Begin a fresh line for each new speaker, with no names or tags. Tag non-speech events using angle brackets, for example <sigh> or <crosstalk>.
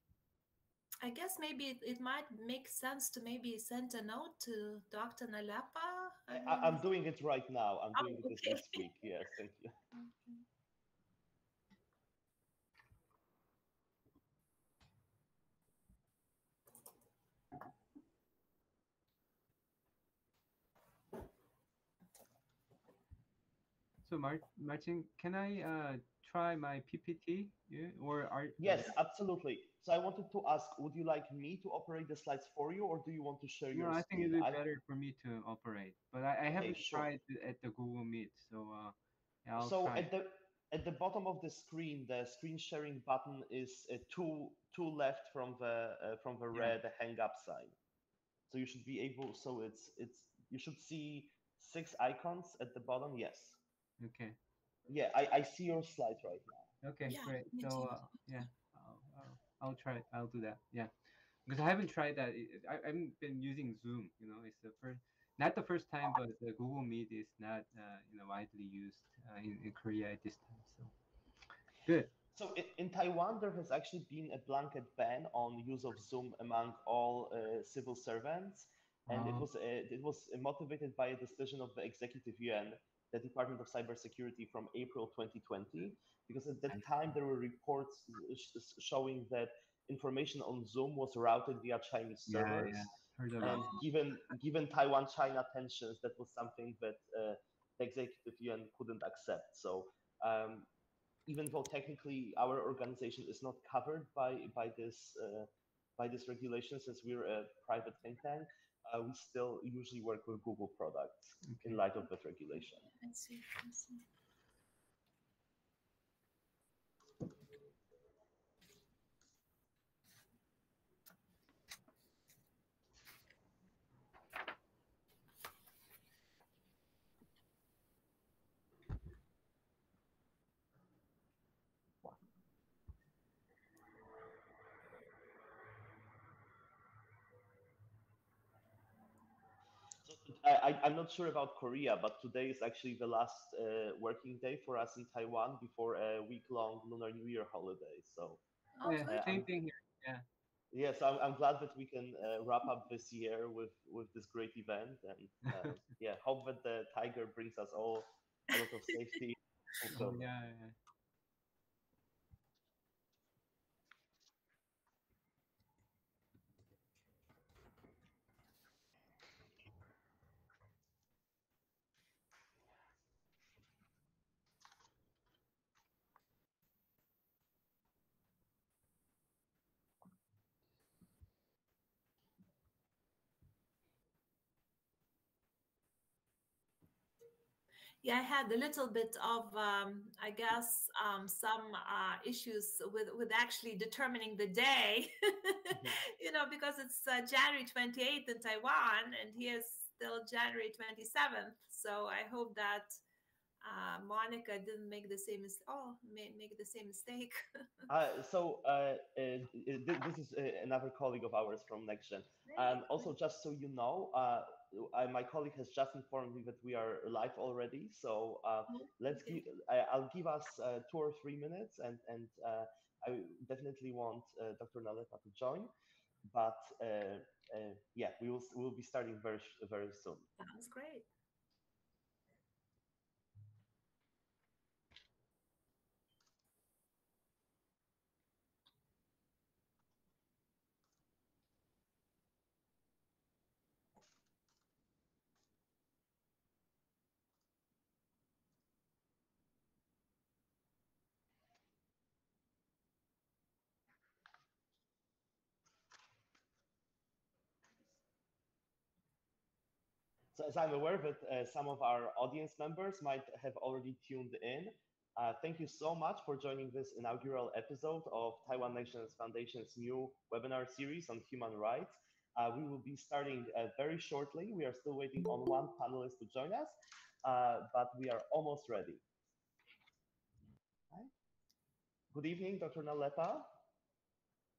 I guess maybe it, it might make sense to maybe send a note to Dr. Nalepa.
I am doing it right now. I'm doing
Oh,
it this week. Yes, thank you.
So, Mar- Martin, can I uh, try my PPT? Yeah? Or are
Yes, absolutely. So I wanted to ask, would you like me to operate the slides for you, or do you want to share
No,
your
I think
screen?
it's
I-
better for me to operate, but I, I haven't
sure.
tried at the Google Meet, so uh, yeah, I'll
so
try.
at the at the bottom of the screen, the screen sharing button is uh, two two left from the uh, from the
Yeah.
red hang up sign. So you should be able. So it's it's you should see six icons at the bottom. Yes.
Okay.
Yeah, I, I see your slides right now.
Okay,
Yeah,
great. So uh, yeah, I'll, I'll, I'll try. I'll do that. Yeah, because I haven't tried that. I, I haven't been using Zoom. You know, it's the first, not the first time, but the Google Meet is not uh, you know widely used uh, in, in Korea at this time. So good.
So in, in Taiwan, there has actually been a blanket ban on use of Zoom among all uh, civil servants, and it
Oh.
was uh, it was motivated by a decision of the Executive Yuan, the Department of Cybersecurity from April 2020, because at that time there were reports showing that information on Zoom was routed via Chinese servers.
yeah. Of
And given given Taiwan-China tensions, that was something that uh, the executive yuan couldn't accept. So um, even though technically our organization is not covered by by this uh, by this regulation, since we're a private think tank, uh, we still usually work with Google products
Okay.
in light of that regulation.
I see. I see.
I, I, I'm not sure about Korea, but today is actually the last uh, working day for us in Taiwan before a week-long Lunar New Year holiday. So.
Oh,
Yeah, same thing here. Yeah.
Yes, I'm, I'm glad that we can uh, wrap up this year with, with this great event, and uh, <laughs> yeah, hope that the tiger brings us all a lot of safety.
Oh, yeah, yeah.
Yeah, I had a little bit of, um, I guess, um, some uh, issues with with actually determining the day. <laughs> you know, because it's uh, January 28th in Taiwan, and here is still January 27th. So I hope that uh, Monica didn't make the same mis- oh make, make the same mistake. <laughs>
uh, so uh, uh, this is uh, another colleague of ours from NextGen. And also, just so you know, uh, I, my colleague has just informed me that we are live already. So uh,
Oh,
let's give. I, I'll give us uh, two or three minutes, and and uh, I definitely want uh, Dr. Nalepa to join. But uh, uh, yeah, we will we will be starting very very soon.
Sounds great.
So as I'm aware that uh, some of our audience members might have already tuned in, uh, thank you so much for joining this inaugural episode of Taiwan NextGen Foundation's new webinar series on human rights. Uh, we will be starting uh, very shortly. We are still waiting on one panelist to join us, uh, but we are almost ready. Good evening, Dr. Nalepa.